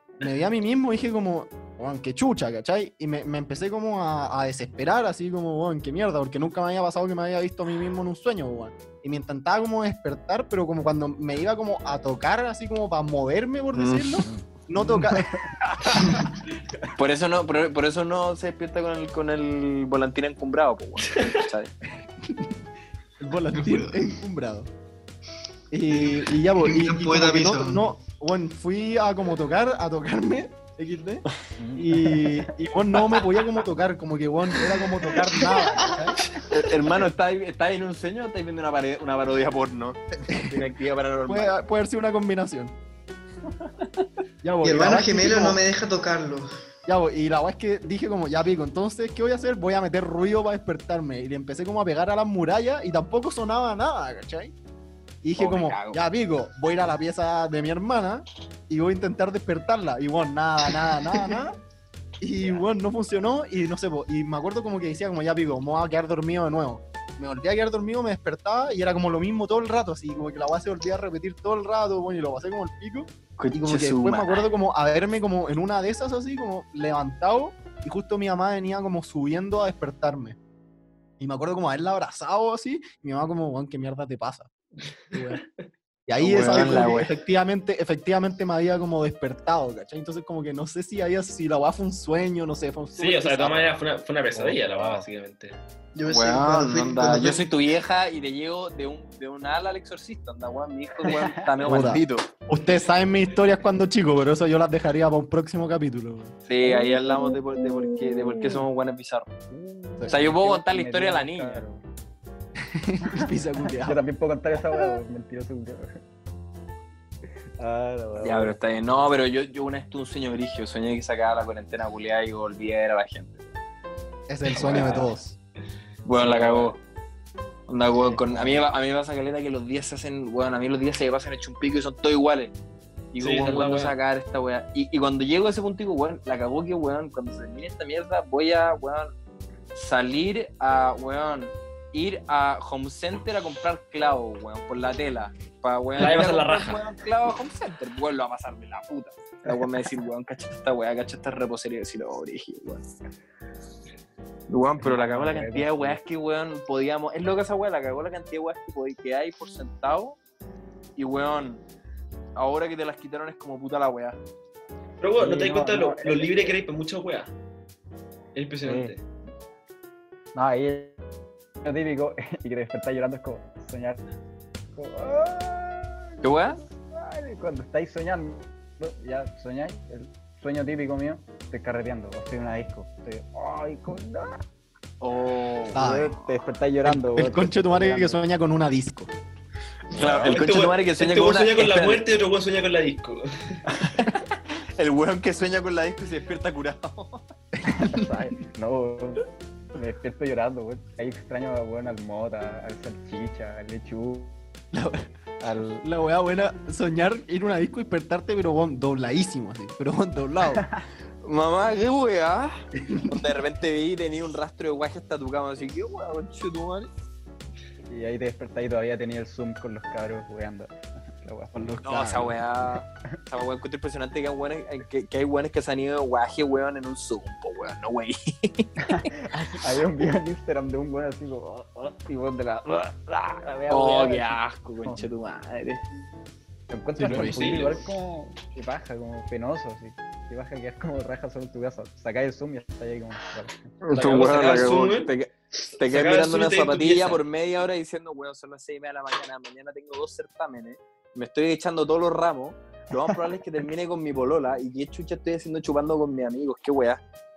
me vi a mí mismo y dije como, weón, qué chucha, ¿cachai? Y me, me empecé como a, a desesperar, así como, weón, qué mierda, porque nunca me había pasado que me había visto a mí mismo en un sueño, pues, weón. Y me intentaba como despertar, pero como cuando me iba como a tocar, así como para moverme, por Mm. decirlo, no tocaba. Por eso no, por, por eso no se despierta con el, con el volantín encumbrado, pues, weón, ¿cachai? El volantín encumbrado. Y, y ya, pues, y, Gran y poeta como que no, Bison. no, bueno, fui a como tocar, a tocarme, XD, y, y bueno, no me podía como tocar, como que bueno, era como tocar nada, ¿cachai? Eh, Hermano, ¿estás estás en un sueño o estás viendo una, pared- una parodia porno? De una actividad paranormal. Puede, puede haber sido una combinación. Ya, pues, Mi y la hermano verdad es que gemelo como- no me deja tocarlo. Ya, bo, y la weá es que dije como, ya pico, entonces, ¿qué voy a hacer? Voy a meter ruido para despertarme. Y le empecé como a pegar a las murallas y tampoco sonaba nada, ¿cachai? Y dije Oh, me como, cago. ya pico, voy a ir a la pieza de mi hermana y voy a intentar despertarla. Y bueno, nada, nada, nada, nada. Y bueno, no funcionó y no sé, po, y me acuerdo como que decía como, ya pico, me voy a quedar dormido de nuevo. Me volví a quedar dormido, me despertaba y era como lo mismo todo el rato, así como que la weá se volvía a repetir todo el rato, bueno, y lo pasé como el pico. Y como que Concha su después me madre. acuerdo como haberme como en una de esas así, como levantado, y justo mi mamá venía como subiendo a despertarme. Y me acuerdo como haberla abrazado así, y mi mamá como, weón, ¿qué mierda te pasa? Y, weón, y ahí Weón, esa vez como la que wea. efectivamente, efectivamente me había como despertado, ¿cachai? Entonces como que no sé si había, si la weá fue un sueño, no sé, fue un Sí, o sea, de superpesado. todas maneras fue una, fue una pesadilla la weá, básicamente. Yo me sé, cuando Weón, fui- onda, cuando fui- yo soy tu vieja y te llego de un, de un ala al exorcista, anda, weón, mi hijo, weón, está medio Puta. maldito. Ustedes saben mis historias cuando chico, pero eso yo las dejaría para un próximo capítulo. weón. Sí, ahí hablamos de por, de por qué, de por qué somos buenas bizarros. O sea, yo puedo contar la historia de la niña. Pisa culiao. Yo también puedo contar esa weá, weón, mentiroso. culiao. Ah, la weá, Ya, pero está bien. No, pero yo, yo una vez tuve un sueño grigio, soñé que sacaba la cuarentena culiada y volviera la gente. Es el sueño de todos. Weón, la cagó. Onda, weón, con, a, mí, me pa- a mí me pasa caleta que los días se hacen, weón, a mí los días se me pasan hecho un pico y son todos iguales. Y digo, Sí, esa weón, es la ¿cuándo weá. sacar esta weá? Y, y cuando llego a ese punto digo, weón, la cagó que, weón, cuando se termine esta mierda voy a, weón, salir a, weón, ir a Home Center a comprar clavos, weón, por la tela. Para, weón, La iba a ir hacer la comprar, raja. weón, clavos a Home Center. Weón, lo va a pasar de la puta. La weón me va a decir, weón, cacha esta weá, cacha esta reposería. Y decir, oh, brígido, weón. Weón, pero la cagó la cantidad de weas que, weón, podíamos. Es loca esa weá, la cagó la cantidad de weas que, pod- que hay por centavo. Y, weón, ahora que te las quitaron es como puta la weá. Pero weón, no Sí, te das no, cuenta de no, lo, es- lo libre que eres para muchas weas. Es impresionante. No, ahí es lo típico. Y que te despertás llorando es como soñar. Como, "Ay, ¿Qué weá? ay", Cuando estáis soñando, ya soñáis, el sueño típico mío, estoy carreteando, o estoy en una disco. Estoy, ay, como, no". Oh, Ah, weón. Te despertáis llorando. El weón, conche de tu madre que despertás sueña con una disco. Claro, el Este conche de tu weón- madre que sueña este con weón una. sueña con la espérate, muerte y otro weón sueña con la disco. El weón que sueña con la disco y se despierta curado. llorando. No, weón, me despierto llorando, weón. Ahí extraño weón, al mota, al salchicha, al lechú. Al... La weá buena, soñar ir a una disco y despertarte, pero bon, dobladísimo, así, pero bon, doblado. Mamá, qué weá. De repente vi y tenía un rastro de guaje hasta tu cama. Así que, weá, conche tu madre. Y ahí te despertáis y todavía tenía el zoom con los cabros jugando. La weá. No, esa weá. Esa weá encuentro impresionante que hay weones eh, que, que, hay weones que se han ido de guaje, weón, en un zoom, po, weón. No, wey. Había un video en Instagram de un weón así como, oh, oh, y weón de la. la- la- la wea, Oh, wea, qué así. asco, conche tu madre. Lo encuentro Sí, hasta no, un sí. poquito igual como. Qué paja, como penoso, así. Qué paja que es como raja solo en tu casa. Sacáis el zoom y está ahí como. La cagó, weón, sacaba la el cagó. zoom, weón. Te, ca- te quedas Sacaba el mirando una zoom y te ves tu zapatilla pieza. por media hora diciendo, weón, son las 6 y media de la mañana, mañana tengo dos certámenes, me estoy echando todos los ramos, lo más probable es que termine con mi polola y qué chucha estoy haciendo chupando con mis amigos, qué weá.